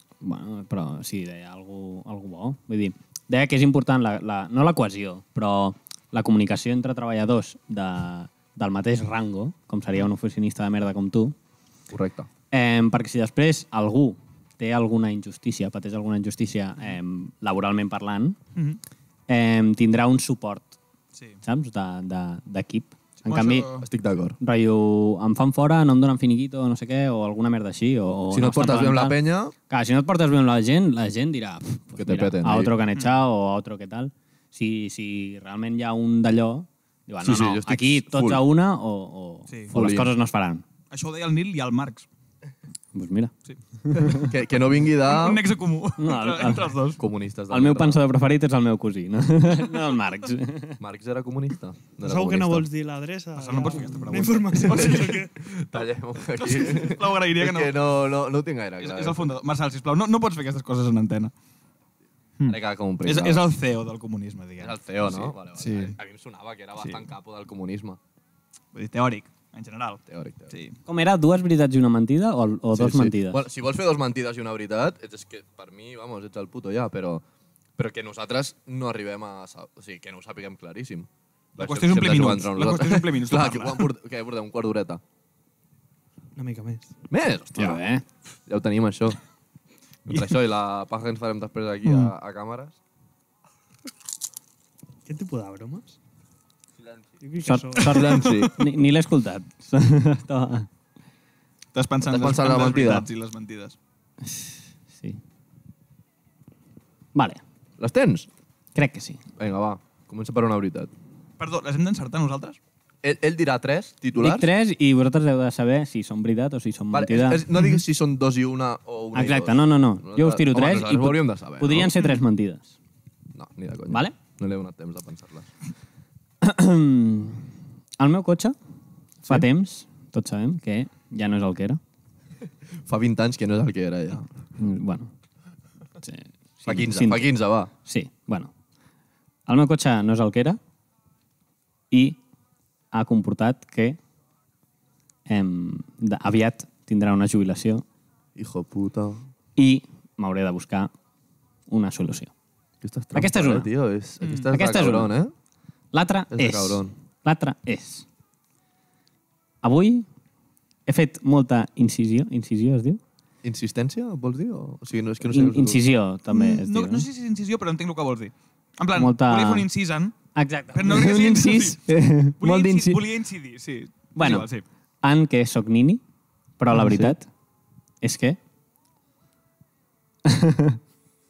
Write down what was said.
Bueno, però sí, deia algú, algú bo. Vull dir, deia que és important, la, la, no la cohesió, però la comunicació entre treballadors de, del mateix rango, com seria un oficinista de merda com tu, Correcte. Eh, perquè si després algú té alguna injustícia, pateix alguna injustícia eh, laboralment parlant, mm -hmm. eh, tindrà un suport, Sí. saps, de- de- d'equip. En Bueno, canvi, això- Estic d'acord. rotllo, em fan fora, no em donen finiquito, o no sé què, o alguna merda així. O, o Si no et estan portes bé amb la pagant tal. penya, Clar, si no et portes bé amb la gent, la gent dirà... "Pf, Pues Que te mira, peten, A ahí." otro que han echado, o a otro que tal. Si, si realment hi ha un d'allò, diuen, Sí, no, sí, no, jo estic aquí tots full. a una o, o, Sí. o les Full in. coses no es faran. Això ho deia el Nil i el Marx. Doncs pues mira. que, que no vingui de Un nexe comú Ah. No, el- entre, entre els dos. comunistes de El meu merda. pensador preferit és el meu cosí, no, no el Marx. Marx era comunista. No era Segur que comunista. no vols dir l'adreça. Això no pots fer aquesta La pregunta. informació. Sí. Que... Tallem aquí. Ho agrairia És que no. que no, no, no ho tinc gaire És, clar. és el fundador. Marçal, sisplau, no, no pots fer aquestes coses en antena. Ara queda com un És, pringau. és el CEO del comunisme, És diguem. el E CEO, no? Vale, vale. Sí. A mi em sonava que era bastant capo del comunisme. Vull dir, teòric, en general. Teòric, teòric. Sí. Com era? Dues veritats i una mentida o, o dos mentides? Bueno, si vols fer dos mentides i una veritat, ets- és que per mi, vamos, ets el puto ja, però, però que nosaltres no arribem a... sa- O sigui, que no ho sàpiguem claríssim. La qüestió és omplir Sempre jugant minuts. entre La qüestió és nosaltres. omplir minuts, tu Clar, que, parla. quan port, que portem un quart d'horeta. Una mica més. Més, hòstia. Molt bé. Ja ho tenim, això. Entre això i la paja que ens farem després aquí a, a càmeres. Què tipus de bromes? Jo crec que Sort, això... sort, Silenci. ni ni l'he escoltat. Estava- Estàs pensant, Estàs pensant en en la les mentida. veritats i les mentides. sí. Vale, Les tens? crec que sí. Vinga, va. Comença per una veritat. Perdó, les hem d'encertar nosaltres? Ell, ell dirà tres titulars. Dic tres i vosaltres heu de saber si són veritat o si són Vale, mentida. és- és- no diguis si són dos i una o una Exacte, i no, dos. no, no. Jo us tiro Home, tres nosaltres i ho hauríem de saber, podrien no? ser tres mentides. No, ni de conya. Vale. No li he donat temps de pensar-les. El meu cotxe, fa temps, tots sabem, que ja no és el que era. Fa 20 anys que no és el que era ja. Mm, Bueno. Sí, Fa sí, 15, sí. fa 15, va. Sí, bueno. El meu cotxe no és el que era i ha comportat que em, de, aviat tindrà una jubilació Hijo puta. i m'hauré de buscar una solució. Aquesta és, Aquesta és eh, una. tio. És, aquesta és, Aquesta de és cabron, una. eh? L'altra És de és... cabron. L'altra és... Avui he fet molta incisió, incisió es diu, Insistència, vols dir? O, o sigui, no, és que no sé... In incisió, també. Mm, es No, diu, eh? no sé si és incisió, però entenc el que vols dir. En plan, Molta- volia fer un incís en... Exacte. Però no crec que un sigui incís. Volia, Molt inci- d'incis. volia incidir, sí. És Bueno, igual, sí. en que sóc nini, però Ah, la sí? veritat és que...